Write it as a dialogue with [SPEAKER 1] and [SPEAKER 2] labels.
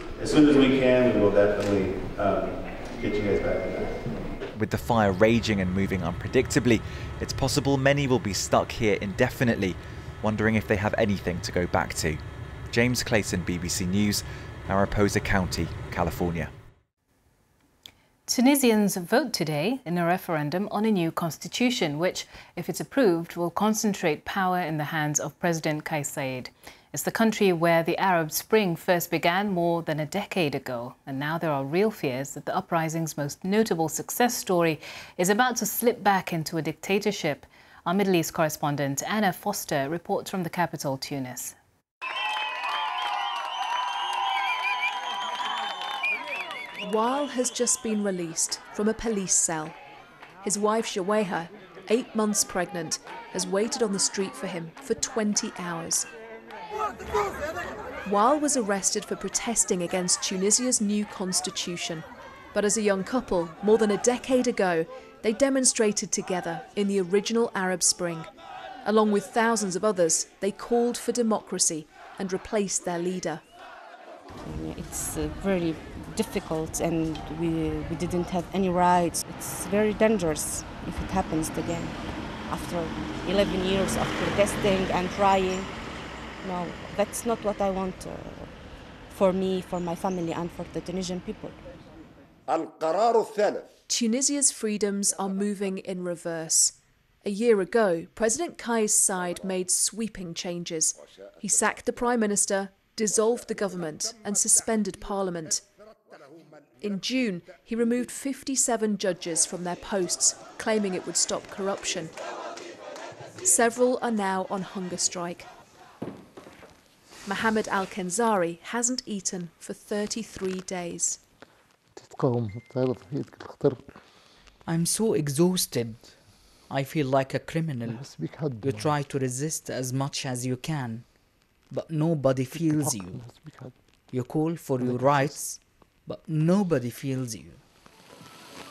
[SPEAKER 1] As soon as we can, we will definitely um, get you guys back
[SPEAKER 2] With the fire raging and moving unpredictably, it's possible many will be stuck here indefinitely, wondering if they have anything to go back to. James Clayton, BBC News, Mariposa County, California.
[SPEAKER 3] Tunisians vote today in a referendum on a new constitution, which, if it's approved, will concentrate power in the hands of President Kais Saied. It's the country where the Arab Spring first began more than a decade ago, and now there are real fears that the uprising's most notable success story is about to slip back into a dictatorship. Our Middle East correspondent Anna Foster reports from the capital, Tunis.
[SPEAKER 4] Wael has just been released from a police cell. His wife, Shaweha, eight months pregnant, has waited on the street for him for 20 hours. Wael was arrested for protesting against Tunisia's new constitution. But as a young couple, more than a decade ago, they demonstrated together in the original Arab Spring. Along with thousands of others, they called for democracy and replaced their leader.
[SPEAKER 5] It's uh, very difficult and we, we didn't have any rights. It's very dangerous if it happens again. After 11 years of protesting and trying, no, that's not what I want uh, for me, for my family, and for the Tunisian people.
[SPEAKER 4] Tunisia's freedoms are moving in reverse. A year ago, President Kais Saied made sweeping changes. He sacked the Prime Minister, dissolved the government, and suspended Parliament. In June, he removed 57 judges from their posts, claiming it would stop corruption. Several are now on hunger strike. Mohammed Al Kenzari hasn't eaten for 33 days.
[SPEAKER 6] I'm so exhausted. I feel like a criminal. You try to resist as much as you can, but nobody feels you. You call for your rights, but nobody feels you.